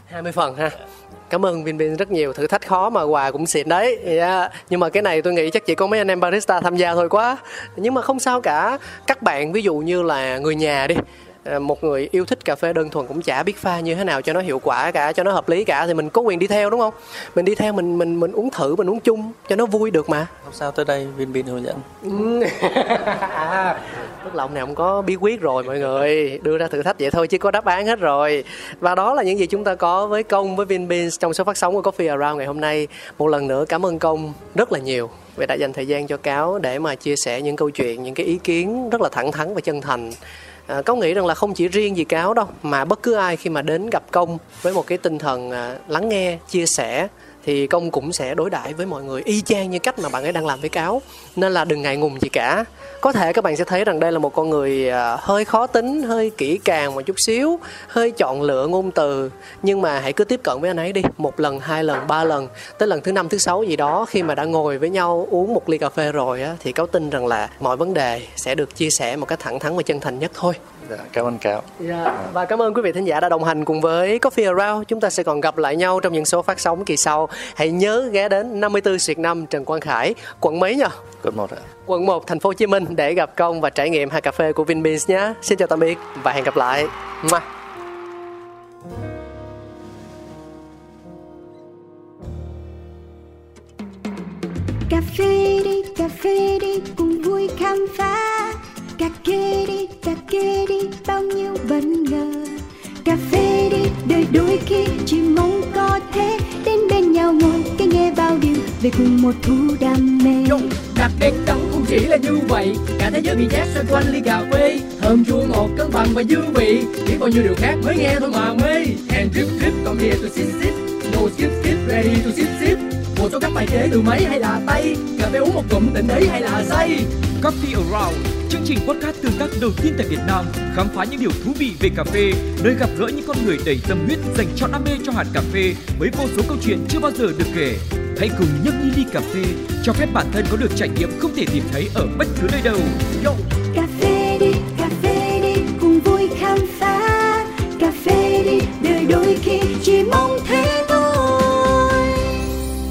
20 phần ha Cảm ơn Vinbeans rất nhiều, Thử thách khó mà quà cũng xịn đấy. Yeah. Nhưng mà cái này tôi nghĩ chắc chỉ có mấy anh em barista tham gia thôi quá. Nhưng mà không sao cả. Các bạn, ví dụ như là người nhà đi một người yêu thích cà phê đơn thuần cũng chả biết pha như thế nào cho nó hiệu quả cả cho nó hợp lý cả thì mình có quyền đi theo đúng không? Mình đi theo mình mình mình uống thử mình uống chung cho nó vui được mà. Không sao tới đây Vinpin hướng dẫn à, tức là ông này ông có bí quyết rồi mọi người. Đưa ra thử thách vậy thôi chứ có đáp án hết rồi. Và đó là những gì chúng ta có với công với Vinbeans trong số phát sóng của Coffee Around ngày hôm nay. Một lần nữa cảm ơn công rất là nhiều vì đã dành thời gian cho cáo để mà chia sẻ những câu chuyện những cái ý kiến rất là thẳng thắn và chân thành Ờ, à, Cáo nghĩ rằng là không chỉ riêng gì Cáo đâu mà bất cứ ai khi mà đến gặp Công với một cái tinh thần à, lắng nghe, chia sẻ thì công cũng sẽ đối đãi với mọi người y chang như cách mà bạn ấy đang làm với cáo. Nên là đừng ngại ngùng gì cả. Có thể các bạn sẽ thấy rằng đây là một con người à, hơi khó tính, hơi kỹ càng một chút xíu, hơi chọn lựa ngôn từ. Nhưng mà hãy cứ tiếp cận với anh ấy đi, một lần, hai lần, ba lần. Tới lần thứ năm, thứ sáu gì đó, khi mà đã ngồi với nhau, uống một ly cà phê rồi á, thì cáo tin rằng là mọi vấn đề sẽ được chia sẻ một cách thẳng thắn và chân thành nhất thôi dạ, cảm ơn cáo Dạ, Và cảm ơn quý vị thính giả đã đồng hành cùng với Coffee Around. Chúng ta sẽ còn gặp lại nhau trong những số phát sóng kỳ sau. Hãy nhớ ghé đến 54 Xuyệt 5 Trần Quang Khải, quận mấy nhỉ? quận một ạ Quận 1, thành phố Hồ Chí Minh để gặp công và trải nghiệm hai cà phê của Vinbeans nhé. Xin chào tạm biệt và hẹn gặp lại. Mua. cà phê đi cà phê đi cùng vui khám phá cà kê đi cà kê đi bao nhiêu bất ngờ. Cà phê đi đời đôi khi chỉ mong có thế đến bên nhau ngồi cái nghe bao điều về cùng một thú đam mê. Yo, đặc biệt đắng không chỉ là như vậy cả thế giới bị chát xoay quanh ly cà phê. Thơm chua ngọt cân bằng và dư vị chỉ bao nhiêu điều khác mới nghe thôi mà mê. And drip drip come here to sip sip. No skip skip ready to sip sip một cho các bài chế từ máy hay là tay cà phê uống một cụm tỉnh đấy hay là say. Coffee Around chương trình podcast tương tác đầu tiên tại Việt Nam khám phá những điều thú vị về cà phê nơi gặp gỡ những con người đầy tâm huyết dành cho đam mê cho hạt cà phê với vô số câu chuyện chưa bao giờ được kể. Hãy cùng nhấp ly ly cà phê cho phép bản thân có được trải nghiệm không thể tìm thấy ở bất cứ nơi đâu. Yo. cà phê đi cà phê đi cùng vui khám phá. Cà phê đi đời đôi khi chỉ mong thấy